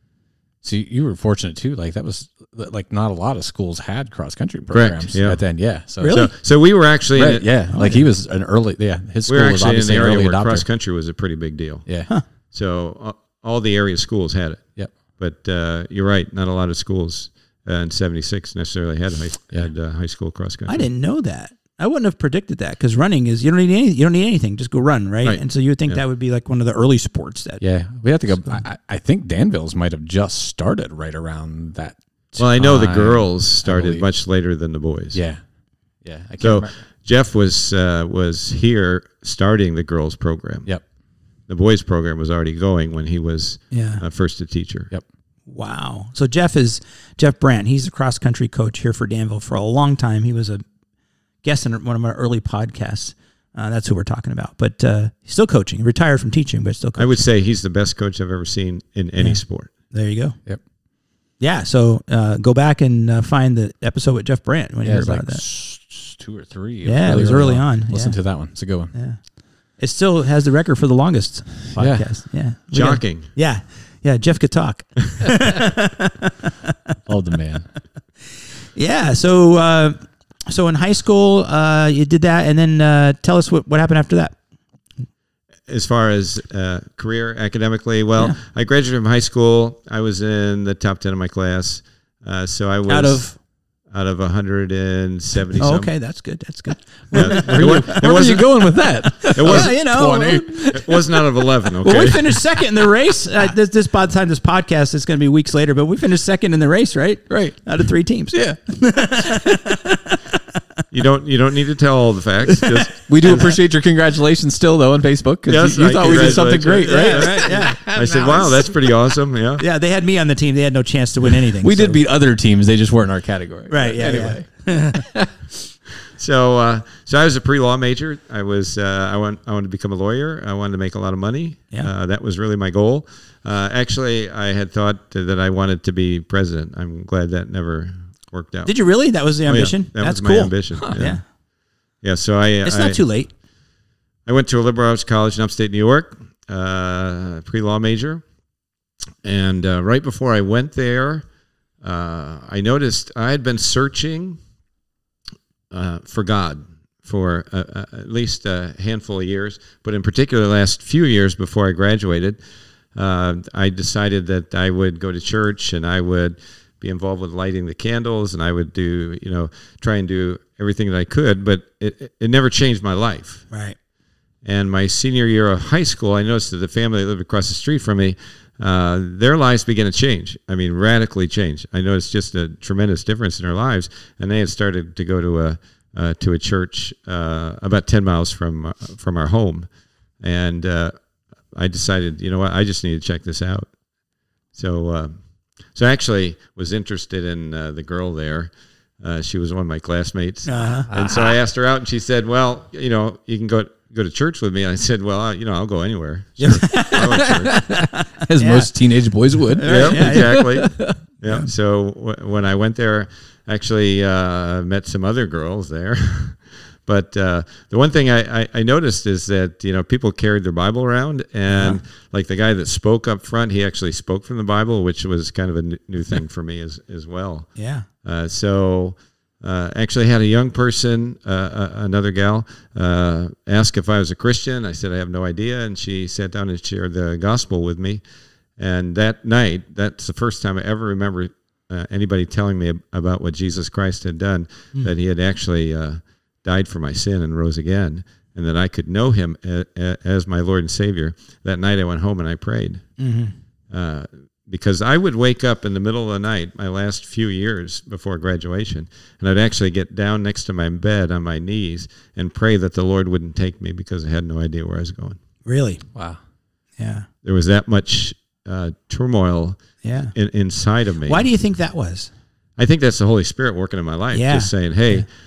So you, you were fortunate too. Like that was like not a lot of schools had cross country programs yeah. at then. Yeah. So Really? so- So, so we were actually right, in it, yeah. Like he was an early. Yeah. His we school were was actually in the obviously an area early where adopter. cross country was a pretty big deal. yeah. So uh, all the area schools had it. Yep. But uh, you're right, not a lot of schools uh, in '76 necessarily had high, had, uh, high school cross country. I didn't know that. I wouldn't have predicted that because running is you don't need any, you don't need anything. Just go run, right? Right. And so you would think that would be like one of the early sports that. Yeah. We have to go. I, I I think Danville's might have just started right around that. Well, I know the time. girls started believe. much later than the boys. Yeah. Yeah. I can't So remember. Jeff was uh, was here starting the girls program. Yep. The boys program was already going when he was Yeah. uh, first a teacher. Yep. Wow. So Jeff is Jeff Brandt. He's a cross country coach here for Danville for a long time. He was a guest in one of our early podcasts. Uh, that's who we're talking about. But uh, he's still coaching. Retired from teaching, but still I coaching. would say he's the best coach I've ever seen in any sport. there you go. Yep. Yeah. So uh, go back and uh, find the episode with Jeff Brandt when you hear Yeah. It was about like that. s- s- two or three. Yeah, it was early on, Listen yeah. to that one. It's a good one. Yeah. It still has the record for the longest podcast. Yeah. We got- Shocking. yeah. Yeah. Jeff could talk. Love the man. yeah. So, uh, so in high school, uh, you did that, and then uh, tell us what, what happened after that. as far as uh, career academically, well, I graduated from high school. I was in the top ten of my class, uh, so I was Out of out of 170. oh, some. okay, that's good. That's good. Uh, it, wa- it Where was you wasn't. going with that? It wasn't. yeah, you know. It wasn't out of 11. Okay. Well, we finished second in the race. Uh, this, this by the time this podcast is going to be weeks later, but we finished second in the race, right? Right. Out of three teams. Yeah. you don't. You don't need to tell all the facts. Just, We uh, do appreciate your congratulations still, though, on Facebook because Yes, you, you I thought we did something great, congratulate you. right? Yeah, right. Yeah. I said, "Wow, that's pretty awesome." Yeah. Yeah, they had me on the team. They had no chance to win anything. We so- did beat other teams; they just weren't in our category. Right. Yeah. Anyway, So, uh, so I was a pre-law major. I was. Uh, I want. I wanted to become a lawyer. I wanted to make a lot of money. Yeah. Uh, that was really my goal. Uh, actually, I had thought that I wanted to be president. I'm glad that never worked out. Did you really? That was the ambition. Oh, that that's was my cool. ambition. Yeah. Yeah. yeah. So I. It's I, not too late. I went to a liberal arts college in upstate New York, uh, pre law major. And uh, right before I went there, uh, I noticed I had been searching uh, for God for uh, uh, at least a handful of years, but in particular, the last few years before I graduated, uh, I decided that I would go to church and I would be involved with lighting the candles and I would do, you know, try and do everything that I could, but it, it- it never changed my life. Right. And my senior year of high school, I noticed that the family that lived across the street from me, uh, their lives began to change. I mean, radically change. I noticed just a tremendous difference in their lives, and they had started to go to a uh, to a church uh, about ten miles from uh, from our home, and uh, I decided, you know what, I just need to check this out. So, uh, so I actually was interested in uh, the girl there. Uh, she was one of my classmates, and so I asked her out, and she said, "Well, you know, you can go go to church with me." And I said, "Well, I, you know, I'll go anywhere." Sure. I'll go to church. as most teenage boys would. yeah, exactly. Yeah. So w- when I went there, actually uh, met some other girls there. but uh, the one thing I, I, I noticed is that you know people carried their Bible around, and like the guy that spoke up front, he actually spoke from the Bible, which was kind of a n- new thing for me as as well. Yeah. Uh, so uh, actually had a young person, uh, uh, another gal, uh, ask if I was a Christian. I said I have no idea, and she sat down and shared the gospel with me. And that night, that's the first time I ever remember uh, anybody telling me ab- about what Jesus Christ had done, that He had actually uh, died for my sin and rose again, and that I could know Him a- a- as my Lord and Savior. That night, I went home and I prayed uh, because I would wake up in the middle of the night my last few years before graduation, and I'd actually get down next to my bed on my knees and pray that the Lord wouldn't take me because I had no idea where I was going. Really. Wow. Yeah. There was that much uh, turmoil Yeah. in, inside of me. Why do you think that was? I think that's the Holy Spirit working in my life, Yeah. just saying, "Hey,